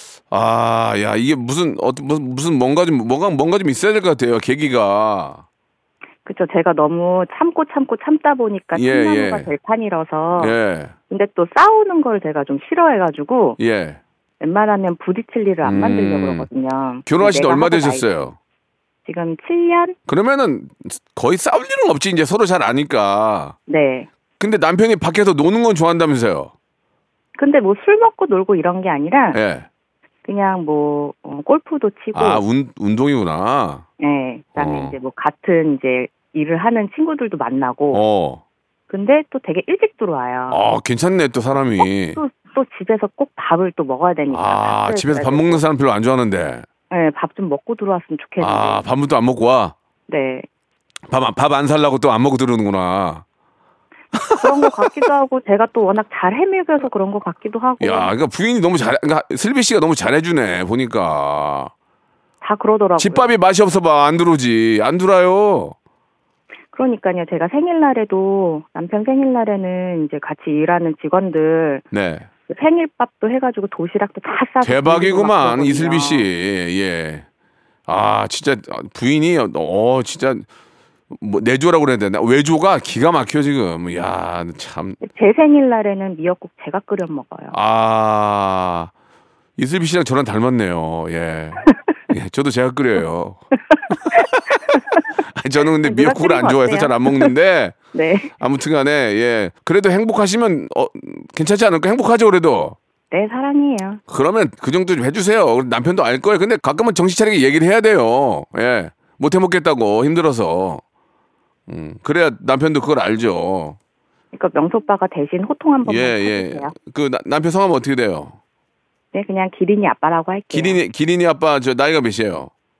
아, 야, 이게 무슨, 어떤, 무슨, 무슨 뭔가 좀, 뭔가, 뭔가 좀 있어야 될 것 같아요, 계기가. 그쵸 제가 너무 참고 참고 참다 보니까 예, 참나무가 예. 절판이라서 예, 근데 또 싸우는 걸 제가 좀 싫어해가지고 예. 웬만하면 부딪힐 일을 안 만들려고 음. 그러거든요. 결혼하신 지 내가 얼마 하고 나이- 되셨어요? 지금 7년? 그러면은 거의 싸울 일은 없지, 이제 서로 잘 아니까. 네. 근데 남편이 밖에서 노는 건 좋아한다면서요? 근데 뭐 술 먹고 놀고 이런 게 아니라 예. 그냥 뭐 어, 골프도 치고 아, 운, 운동이구나. 예. 그다음에 어. 이제 뭐 같은 이제 일을 하는 친구들도 만나고 어. 근데 또 되게 일찍 들어와요. 아, 괜찮네, 또 사람이. 어, 또, 또 집에서 꼭 밥을 또 먹어야 되니까. 아, 밥을 집에서 밥 그래도- 먹는 사람 별로 안 좋아하는데. 네, 밥 좀 먹고 들어왔으면 좋겠는데. 아, 밥부터 안 먹고 와. 네. 밥, 밥 안 살라고 또 안 먹고 들어오는구나. 그런 것 같기도 하고 제가 또 워낙 잘 헤매겨서 그런 것 같기도 하고 야, 그러니까 부인이 너무 잘, 그러니까 슬비 씨가 너무 잘해주네, 보니까. 다 그러더라고요. 집밥이 맛이 없어 봐. 안 들어오지. 안 들어요. 그러니까요. 제가 생일날에도 남편 생일날에는 이제 같이 일하는 직원들 네. 생일밥도 해가지고 도시락도 다 싸. 아, 대박이구만. 이슬비 씨. 예. 아, 진짜 부인이 어, 진짜 뭐 내조라고 그래야 되나? 외조가 기가 막혀 지금. 야, 참. 제 생일날에는 미역국 제가 끓여 먹어요. 아. 이슬비 씨랑 저랑 닮았네요. 예. 예, 저도 제가 끓여요. 아니, 저는 근데 누가 미역국을 끓인 안 거 좋아해서 어때요? 잘 안 먹는데 네, 아무튼간에 예 그래도 행복하시면 어 괜찮지 않을까 행복하죠 그래도 네 사랑해요. 그러면 그 정도 좀 해주세요. 그럼 남편도 알 거예요. 근데 가끔은 정신 차리게 얘기를 해야 돼요. 예. 못 해먹겠다고 힘들어서. 음, 그래야 남편도 그걸 알죠. 그러니까 명소 오빠가 대신 호통 한 번만 예, 예. 해주세요. 그 나- 남편 성함 어떻게 돼요? 네, 그냥 기린이 아빠라고 할게요. 기린이, 기린이 아빠 저 나이가 몇이에요?